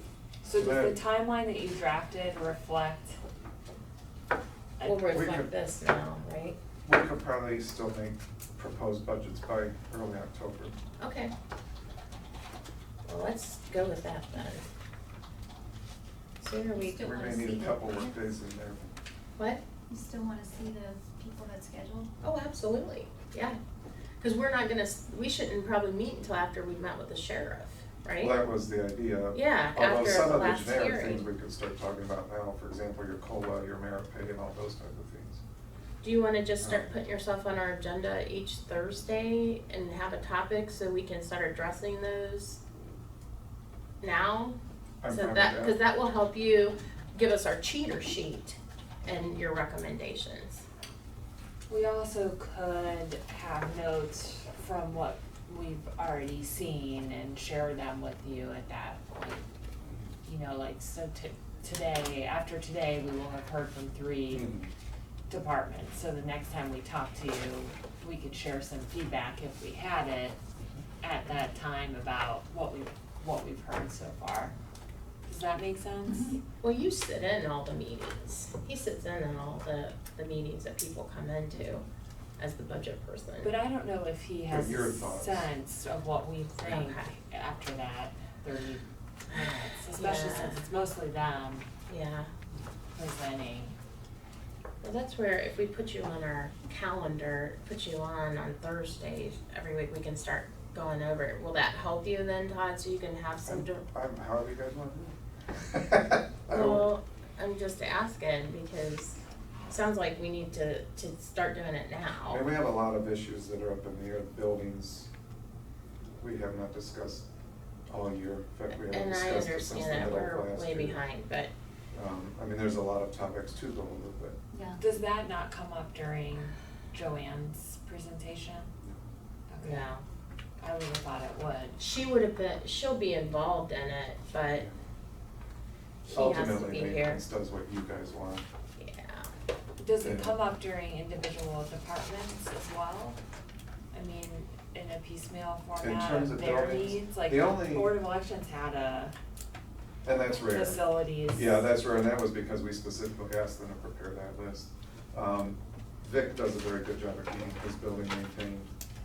So does the Right. timeline that you drafted reflect? a- we'll could- reflect this now, right? We could probably still make proposed budgets by early October. Okay. Well, let's go with that then. Sooner we, Still We wanna may need see a couple it. work days in there. what? You still wanna see the people that scheduled? Oh, absolutely, yeah. Cause we're not gonna, s- we shouldn't probably meet until after we met with the sheriff, Well, right? that was the idea. Yeah, Although after some the of the last generic things hearing. we could start talking about now, for example, your COLA, your merit pay, and all those type of things. Do you wanna just Uh-huh. start putting yourself on our agenda each Thursday and have a topic so we can start addressing those now? I'm fine So with that, cause that will help you give us our cheater sheet and your recommendations. We also could have notes from what we've already seen and share them with you at that point. You know, like, so to, today, after today, we will have heard from three Mhm. departments, so the next time we talk to you, we could share some feedback if we had it at that time about what we, what we've heard so far. Does that make sense? Well, you sit in all the meetings. He sits in on all the, the meetings that people come into as the budget person. But I don't know if he has your a thoughts. sense of what we think Okay. after that thirty minutes, especially Yeah. since it's mostly them Yeah, presenting. well, that's where if we put you on our calendar, put you on on Thursdays, every week we can start going over it. Will that help you then, Todd, so you can have some, dir- I'm, I'm, however you guys want to do it. Um, I don't- well, I'm just asking because it sounds like we need to, to start doing it I now. mean, we have a lot of issues that are up in the air, buildings we have not discussed all year. In fact, we haven't And I discussed it since understand the that middle of last year. we're way behind, but Um, I mean, there's a lot of topics to go over, but Yeah. Does that not come up during Joanne's presentation? no. Okay, I would have thought it would. She would have been, she'll be involved in it, but he has to be ultimately, here. maintenance does what you guys want. Yeah. Does it Yeah. come up during individual departments as well? I mean, in a piecemeal format terms of of their buildings, needs, like the only- Board of Elections had a And that's rare. facilities. Yeah, that's rare, and that was because we specifically asked them to prepare that list. Um, Vic does a very good job of keeping his building maintained.